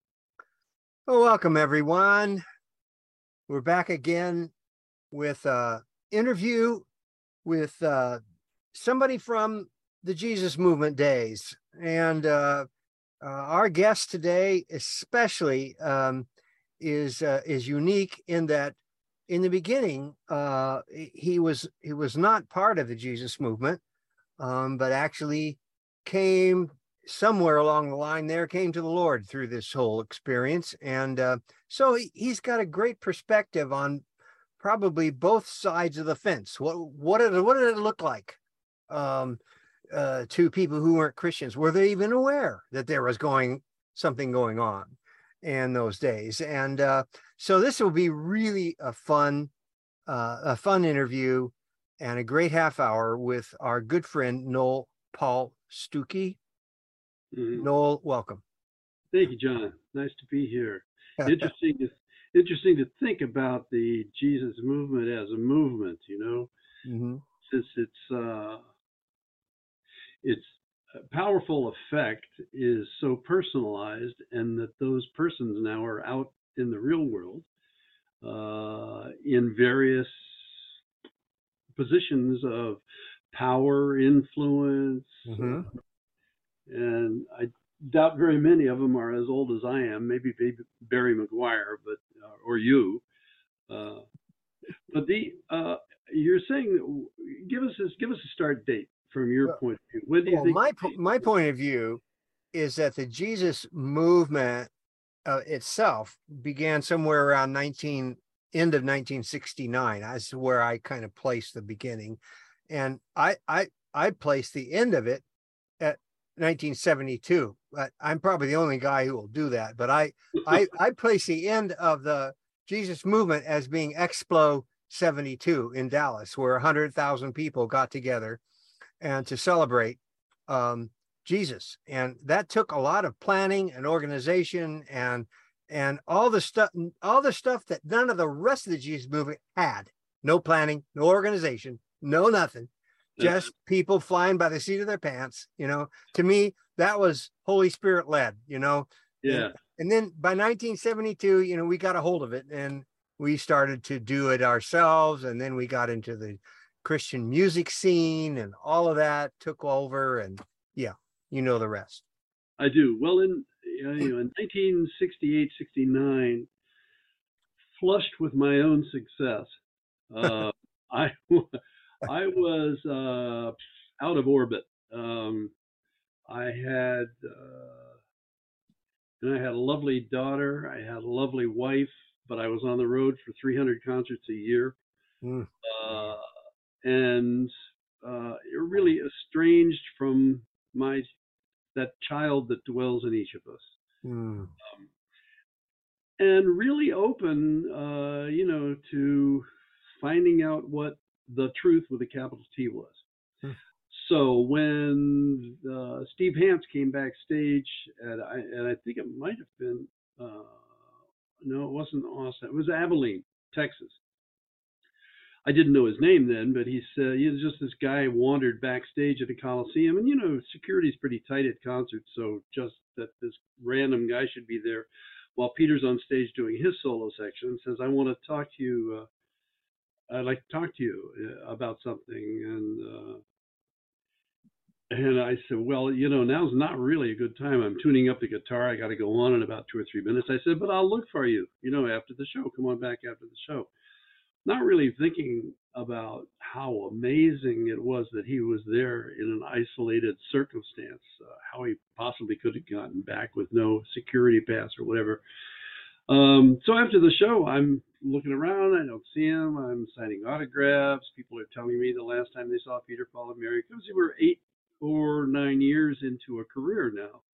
Well, welcome everyone. We're back again with a interview with uh, somebody from the Jesus Movement days, and uh, uh, our guest today, especially, um, is uh, is unique in that in the beginning uh, he was he was not part of the Jesus Movement, um, but actually came somewhere along the line there came to the Lord through this whole experience. And uh, so he, he's got a great perspective on probably both sides of the fence. What what did what did it look like um, uh, to people who weren't Christians? Were they even aware that there was going something going on in those days? And uh, so this will be really a fun uh, a fun interview and a great half hour with our good friend Noel Paul Stookey. Mm-hmm. Noel, welcome. Thank you, John. Nice to be here. Interesting to interesting to think about the Jesus movement as a movement. You know, mm-hmm. since its uh, its powerful effect is so personalized, and that those persons now are out in the real world uh, in various positions of power, influence, mm-hmm and I doubt very many of them are as old as I am. Maybe Barry McGuire, but uh, or you. Uh, but the uh, you're saying, give us this, give us a start date from your well, point of view. When do you well, think? My my point of view is that the Jesus movement uh, itself began somewhere around 19 end of 1969. That's where I kind of placed the beginning, and I I I placed the end of it 1972. But I'm probably the only guy who will do that. But I I I place the end of the Jesus movement as being Explo 72 in Dallas, where 100,000 people got together and to celebrate um, Jesus. And that took a lot of planning and organization and and all the stuff all the stuff that none of the rest of the Jesus movement had. No planning, no organization, no nothing just people flying by the seat of their pants. You know, to me, that was Holy Spirit led, you know. Yeah. And, and then by 1972, you know, we got a hold of it and we started to do it ourselves. And then we got into the Christian music scene and all of that took over. And yeah, you know the rest. I do. Well, in, you know, in 1968, 69, flushed with my own success, uh, I I was uh, out of orbit. Um, I had, uh, and I had a lovely daughter. I had a lovely wife, but I was on the road for 300 concerts a year, mm. uh, and uh, really estranged from my that child that dwells in each of us. Mm. Um, and really open, uh, you know, to finding out what the truth with a capital T was. Hmm. So when uh, Steve Hance came backstage, at, and I think it might have been, uh, no, it wasn't Austin, it was Abilene, Texas. I didn't know his name then, but he said, you know, just this guy wandered backstage at a Coliseum, and you know, security's pretty tight at concerts, so just that this random guy should be there while Peter's on stage doing his solo section says, I want to talk to you uh, I'd like to talk to you uh, about something. And uh, and I said, well, you know, now's not really a good time. I'm tuning up the guitar. I got to go on in about two or three minutes. I said, but I'll look for you, you know, after the show. Come on back after the show. Not really thinking about how amazing it was that he was there in an isolated circumstance, uh, how he possibly could have gotten back with no security pass or whatever. Um, so after the show, I'm looking around. I don't see him. I'm signing autographs. People are telling me the last time they saw Peter, Paul, and Mary, because we're eight or nine years into a career now